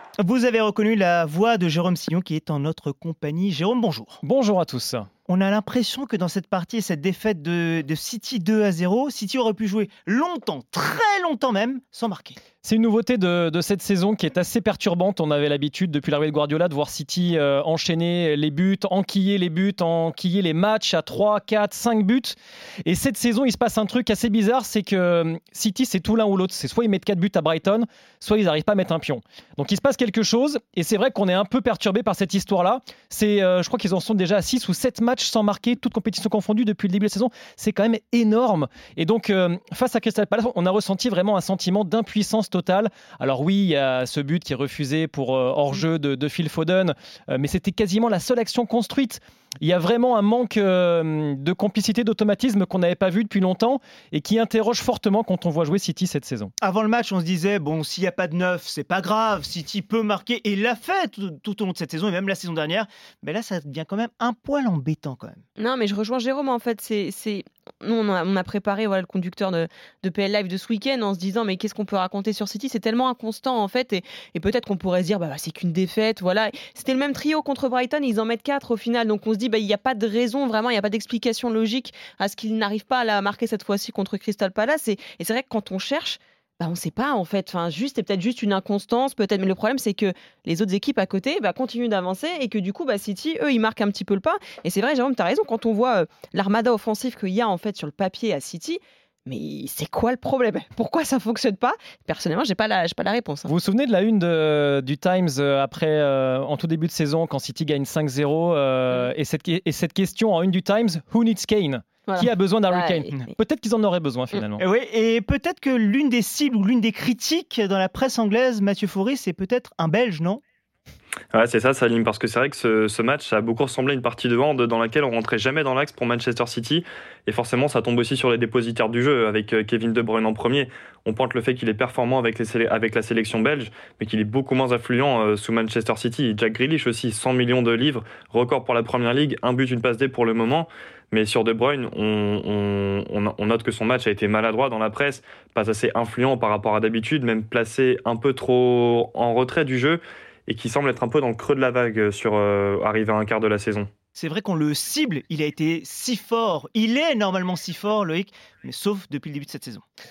Vous avez reconnu la voix de Jérôme Sillon qui est en notre compagnie. Jérôme, bonjour. Bonjour à tous. On a l'impression que dans cette partie et cette défaite de, de City 2 à 0, City aurait pu jouer longtemps, très longtemps même, sans marquer. C'est une nouveauté de, cette saison qui est assez perturbante. On avait l'habitude depuis l'arrivée de Guardiola de voir City euh, enchaîner les buts, enquiller les buts, enquiller les matchs à 3, 4, 5 buts. Et cette saison, il se passe un truc assez bizarre, c'est que euh, City, c'est tout l'un ou l'autre. C'est soit ils mettent 4 buts à Brighton, soit ils n'arrivent pas à mettre un pion. Donc il se passe quelque chose, et c'est vrai qu'on est un peu perturbé par cette histoire-là. Euh, je crois qu'ils en sont déjà à 6 ou 7 matchs sans marquer, toutes compétitions confondues depuis le début de la saison. C'est quand même énorme. Et donc, face à Crystal Palace, on a ressenti vraiment un sentiment d'impuissance Alors oui, il y a ce but qui est refusé pour euh, hors-jeu de, de, Phil Foden, euh, mais c'était quasiment la seule action construite. Il y a vraiment un manque euh, de complicité, d'automatisme qu'on n'avait pas vu depuis longtemps et qui interroge fortement quand on voit jouer City cette saison. Avant le match, on se disait bon, s'il n'y a pas de neuf, c'est pas grave. City peut marquer et l'a fait tout, tout, au long de cette saison et même la saison dernière. Mais là, ça devient quand même un poil embêtant quand même. Non, mais je rejoins Jérôme. En fait, c'est nous, on a, on a, préparé voilà, le conducteur de, de PL Live de ce week-end en se disant mais qu'est-ce qu'on peut raconter sur City? C'est tellement inconstant en fait et, et peut-être qu'on pourrait se dire bah, bah c'est qu'une défaite. Voilà, c'était le même trio contre Brighton, ils en mettent quatre au final. Donc on bah il n'y a pas de raison vraiment, il n'y a pas d'explication logique à ce qu'ils n'arrivent pas à la marquer cette fois-ci contre Crystal Palace. Et, et c'est vrai que quand on cherche, bah, on ne sait pas en fait. Enfin, juste, c'est peut-être juste une inconstance, peut-être. Mais le problème, c'est que les autres équipes à côté bah, continuent d'avancer et que du coup, bah, City, eux, ils marquent un petit peu le pas. Et c'est vrai, Jérôme, tu as raison. Quand on voit euh, l'armada offensive qu'il y a en fait sur le papier à City, mais c'est quoi le problème? Pourquoi ça fonctionne pas? Personnellement, j'ai pas la, pas la réponse. Hein. Vous vous souvenez de la une de, du Times euh, après, euh, en tout début de saison, quand City gagne 5-0 euh, et, cette, et cette question en une du Times Who needs Kane? Voilà. Qui a besoin d'Harry Ouais, Kane? et- Peut-être qu'ils en auraient besoin finalement. Et oui, et peut-être que l'une des cibles ou l'une des critiques dans la presse anglaise, Mathieu Faury, c'est peut-être un Belge, non? Ouais, c'est ça, Salim, parce que c'est vrai que ce, match, a beaucoup ressemblé à une partie de hand dans laquelle on rentrait jamais dans l'axe pour Manchester City. Et forcément, ça tombe aussi sur les dépositaires du jeu, avec euh, Kevin De Bruyne en premier. On pointe le fait qu'il est performant avec, la sélection belge, mais qu'il est beaucoup moins influent euh, sous Manchester City. Jack Grealish aussi, 100 millions de livres, record pour la Première Ligue, un but, une passe D pour le moment. Mais sur De Bruyne, on note que son match a été maladroit dans la presse, pas assez influent par rapport à d'habitude, même placé un peu trop en retrait du jeu et qui semble être un peu dans le creux de la vague sur euh, arrivé à un quart de la saison. C'est vrai qu'on le cible, il a été si fort, il est normalement si fort, Loïc, mais sauf depuis le début de cette saison.